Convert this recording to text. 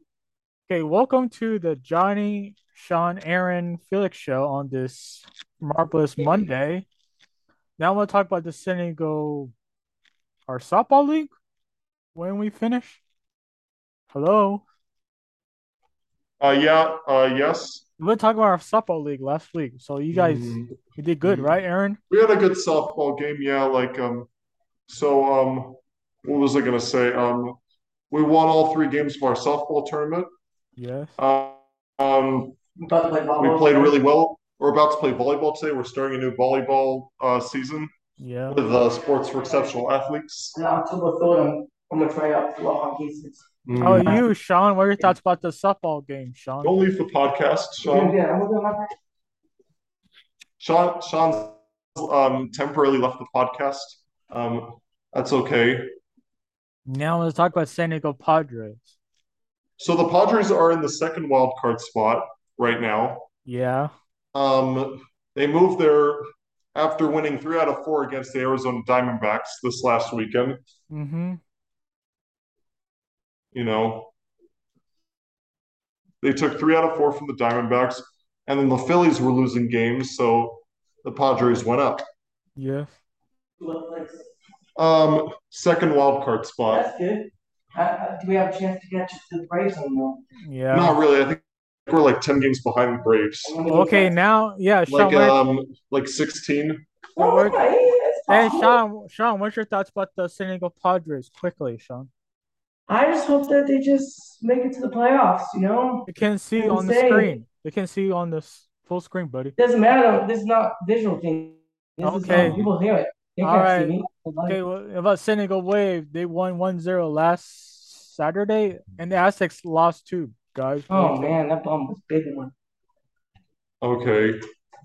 okay, welcome to the Johnny, Sean, Aaron, Felix show on this marvelous Monday. Now I want to talk about the Senegal, our softball league. When we finish, hello. Uh, yeah, uh, yes. We were talking about our softball league last week, so you guys Mhm. you did good, Mhm. right, Aaron? We had a good softball game. Yeah, like um, so um, what was I gonna say? Um, we won all three games of our softball tournament. Yes. Uh, um, we played really well. We're about to play volleyball today. We're starting a new volleyball uh, season Yeah. with uh, sports for exceptional athletes. And October third, I'm, I'm gonna try out for long cases. How Mm. about you, Sean? What are your thoughts about the softball game, Sean? Don't leave the podcast, Yeah, Sean. yeah, I'm gonna do Sean Sean's um, temporarily left the podcast. Um, that's okay. Now I want to talk about San Diego Padres. So the Padres are in the second wild card spot right now. Yeah. Um, they moved their after winning three out of four against the Arizona Diamondbacks this last weekend. Mm-hmm. You know, they took three out of four from the Diamondbacks, and then the Phillies were losing games, so the Padres went up. Yes. my- Um, second wild card spot. That's good. Uh, Uh, do we have a chance to catch to the Braves or no? Yeah. Not really. I think we're like ten games behind the Braves, I'm gonna go Okay, back. now, uh, yeah, Sean. like what- um, like sixteen. Oh, we're- yeah, it's hey, Sean, possible. Sean, what's your thoughts about the San Diego Padres? Quickly, Sean. I just hope that they just make it to the playoffs. You know, You can see Didn't on the say. screen. You can see on this full screen, buddy. doesn't matter. This is not visual thing. This is, Okay. um, people hear it. They All can't right. see me. Okay, well, about San Diego Wave, they won 1-0 last Saturday, and the Aztecs lost two, guys. Oh man, that bomb was a big one. Okay.